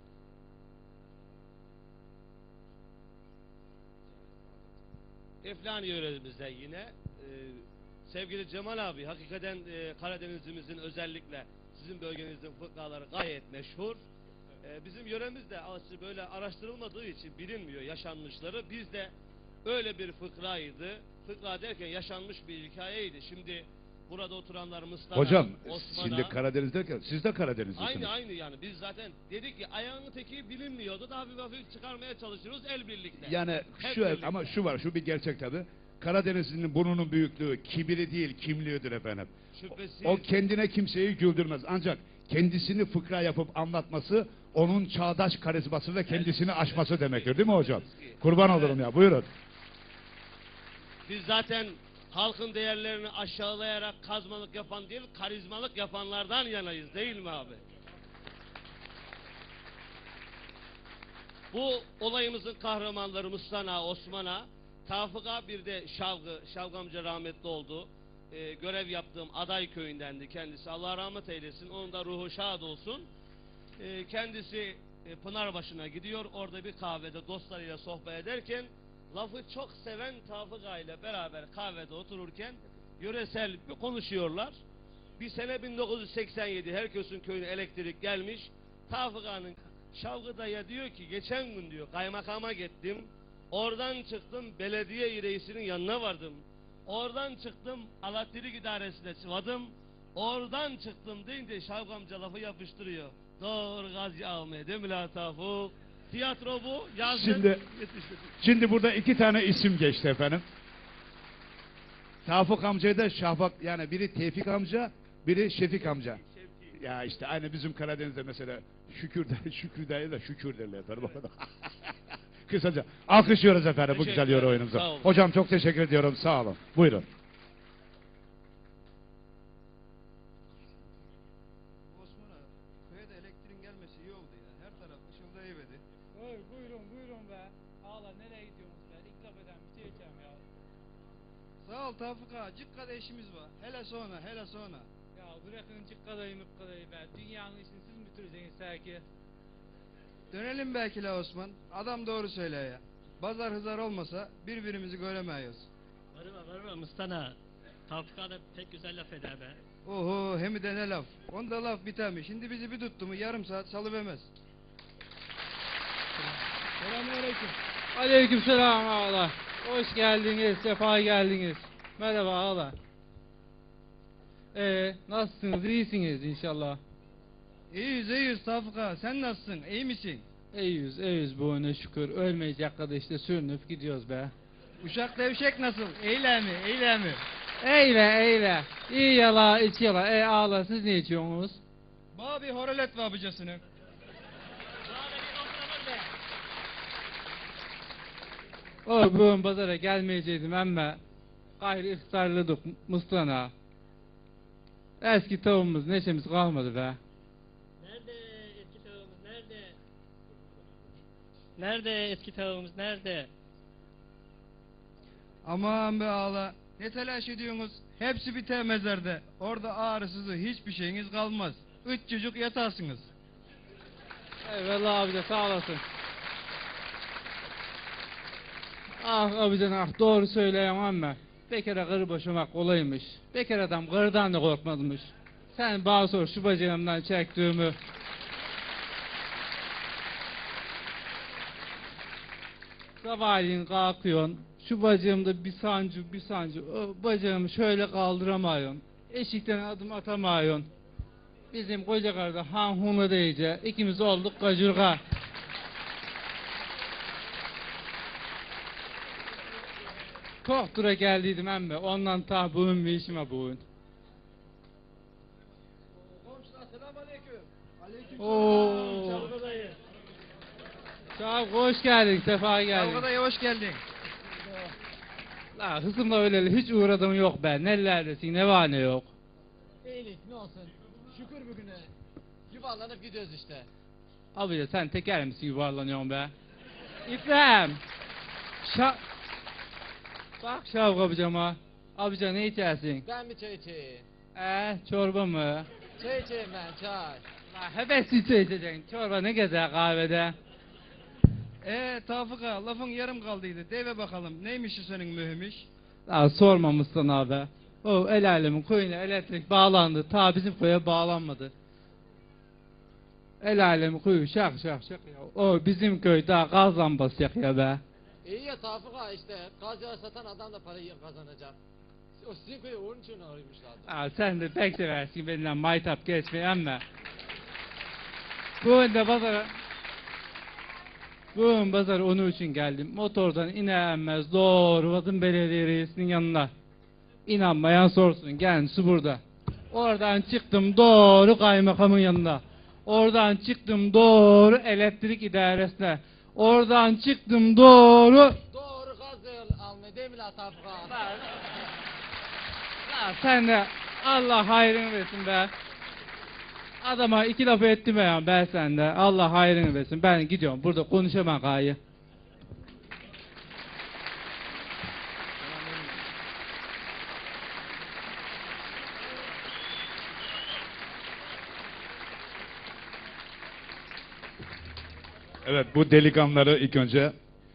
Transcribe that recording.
Eflani yöremizde yine e, sevgili Cemal abi hakikaten e, Karadenizimizin özellikle sizin bölgenizin fıkraları gayet meşhur. E, bizim yöremizde böyle araştırılmadığı için bilinmiyor yaşanmışları. Bizde öyle bir fıkraydı. Fıkra derken yaşanmış bir hikayeydi. Şimdi burada oturanlar Mustafa, Hocam Osman'a, şimdi Karadeniz derken siz de Karadenizlisiniz. Aynı aynı yani biz zaten dedik ki ayağının teki bilinmiyordu da hafif hafif çıkarmaya çalışıyoruz el birlikte. Yani Hep şu birlikte. ama şu var şu bir gerçek tabi. Karadeniz'in burnunun büyüklüğü kibiri değil kimliğidir efendim. Şüphesiz. O kendine kimseyi güldürmez. Ancak kendisini fıkra yapıp anlatması onun çağdaş karizması ve kendisini aşması demektir değil mi hocam? Kurban olurum ya buyurun. Biz zaten halkın değerlerini aşağılayarak kazmalık yapan değil, karizmalık yapanlardan yanayız değil mi abi? Bu olayımızın kahramanları Mustana, Osman'a, Tafık'a bir de Şavgı, Şavgı amca rahmetli oldu. Ee, görev yaptığım Aday köyündendi kendisi. Allah rahmet eylesin. Onun da ruhu şad olsun. Ee, kendisi e, Pınarbaşı'na gidiyor. Orada bir kahvede dostlarıyla sohbet ederken lafı çok seven Tafık ile beraber kahvede otururken yöresel bir konuşuyorlar. Bir sene 1987 herkesin köyüne elektrik gelmiş. Tafık Ağa'nın Şavgı dayı diyor ki geçen gün diyor kaymakama gittim. Oradan çıktım belediye reisinin yanına vardım. Oradan çıktım elektrik idaresine çıvadım. Oradan çıktım deyince Şavgı amca lafı yapıştırıyor. Doğru Gazi Ahmet lan Tafuk? Tiyatro bu. Yazın. Şimdi-. Şimdi burada iki tane isim geçti efendim. Tafuk amcayı da Şahbak yani biri Tevfik amca biri Şefik amca. Ya işte aynı bizim Karadeniz'de mesela Şükür de, dayı da Şükür derler efendim. kadar. Kısaca alkışlıyoruz efendim bu güzel yoru oyunumuza. Hocam çok teşekkür ediyorum sağ olun. Buyurun. Osman'a köye de elektriğin gelmesi iyi oldu ya. Her taraf ışıldayıverdi. Oy buyurun buyurun be. Ağla nereye gidiyorsunuz be? İklap eden bir şey içeceğim ya. Sağ ol Tafık ağa. Cikka'da işimiz var. Hele sonra, hele sonra. Ya bırakın çıkkadayı mıkkadayı be. Dünyanın işini siz mi bitireceksiniz sanki? Dönelim belki la Osman. Adam doğru söylüyor ya. Bazar hızar olmasa birbirimizi göremeyiz. Varma varma Mustana. Tafika da pek güzel laf eder be. Oho hem de ne laf. Onda laf biter mi? Şimdi bizi bir tuttu mu yarım saat salıvermez. Selamünaleyküm. Aleykümselam ağla. Hoş geldiniz, sefa geldiniz. Merhaba ağla. Ee, nasılsınız? İyisiniz inşallah. İyiyiz iyiyiz Tafık ağa. Sen nasılsın? İyi misin? İyiyiz, iyiyiz bu öne şükür. Ölmeyecek kadar işte sürünüp gidiyoruz be. Uşak devşek nasıl? İyiler mi? İyiler mi? Eyle eyle. İyi yala, iç yala. E ağla siz ne içiyorsunuz? Bana bir horelet var abicasını. O bugün pazara gelmeyecektim ama gayrı iftarladık Mustana. Eski tavuğumuz neşemiz kalmadı be. Nerede eski tavuğumuz nerede? Aman be ağla. Ne telaş ediyorsunuz? Hepsi biter mezarda. Orada ağrısızı hiçbir şeyiniz kalmaz. Üç çocuk yatarsınız. Eyvallah abi de sağ olasın. Ah abican ah doğru söyleyeyim ama bekara karı boşamak kolaymış. Bekar adam karıdan da korkmazmış. Sen bana sor şu bacağımdan çektiğimi. Sabahleyin kalkıyorsun. Şu bacağımda bir sancı bir sancı. O bacağımı şöyle kaldıramıyorsun. Eşikten adım atamıyorsun. Bizim koca karda han hunu deyince ikimiz olduk kacurga. Koktura geldiydim emme. Ondan ta bugün bir işime bugün. Komşular selam aleyküm. Aleyküm Oo. Ol, hoş geldin, sefa geldin. Kavga dayı hoş geldin. La hızımla öyle hiç uğradım yok be. Nerelerdesin, ne var ne yok. İyilik ne olsun. Şükür bugüne. Yuvarlanıp gidiyoruz işte. Abica sen teker misin yuvarlanıyorsun be? İbrahim. Şa... Bak Şavk abicama. Abica ne içersin? Ben mi çay içeyim? Ee, çorba mı? Çay içeyim ben çay. La hevesli çay içeceksin. Çorba ne gezer kahvede? Ee Tafık ağa lafın yarım kaldıydı. Deve bakalım neymiş senin mühim iş? Daha sormamışsın abi. O el alemin köyüne elektrik bağlandı. Ta bizim köye bağlanmadı. El alemin kuyu şak şak şak ya. O bizim köy daha gaz lambası yakıyor be. İyi ya Tafık ağa işte. Gaz yağı satan adam da parayı kazanacak. O sizin köyü onun için aramışlardı. Ha, sen de pek seversin benimle maytap geçmeyi ama. Bugün de pazara... Bugün pazar onun için geldim. Motordan iner inmez doğru Vadın Belediye Reisi'nin yanına. İnanmayan sorsun kendisi burada. Oradan çıktım doğru kaymakamın yanına. Oradan çıktım doğru elektrik idaresine. Oradan çıktım doğru... Doğru gaz yağı almayı değil mi la sen de Allah hayrını versin be. Adama iki laf ettim ya ben sende. Allah hayrını versin. Ben gidiyorum. Burada konuşamam gayı. Evet bu delikanlıları ilk önce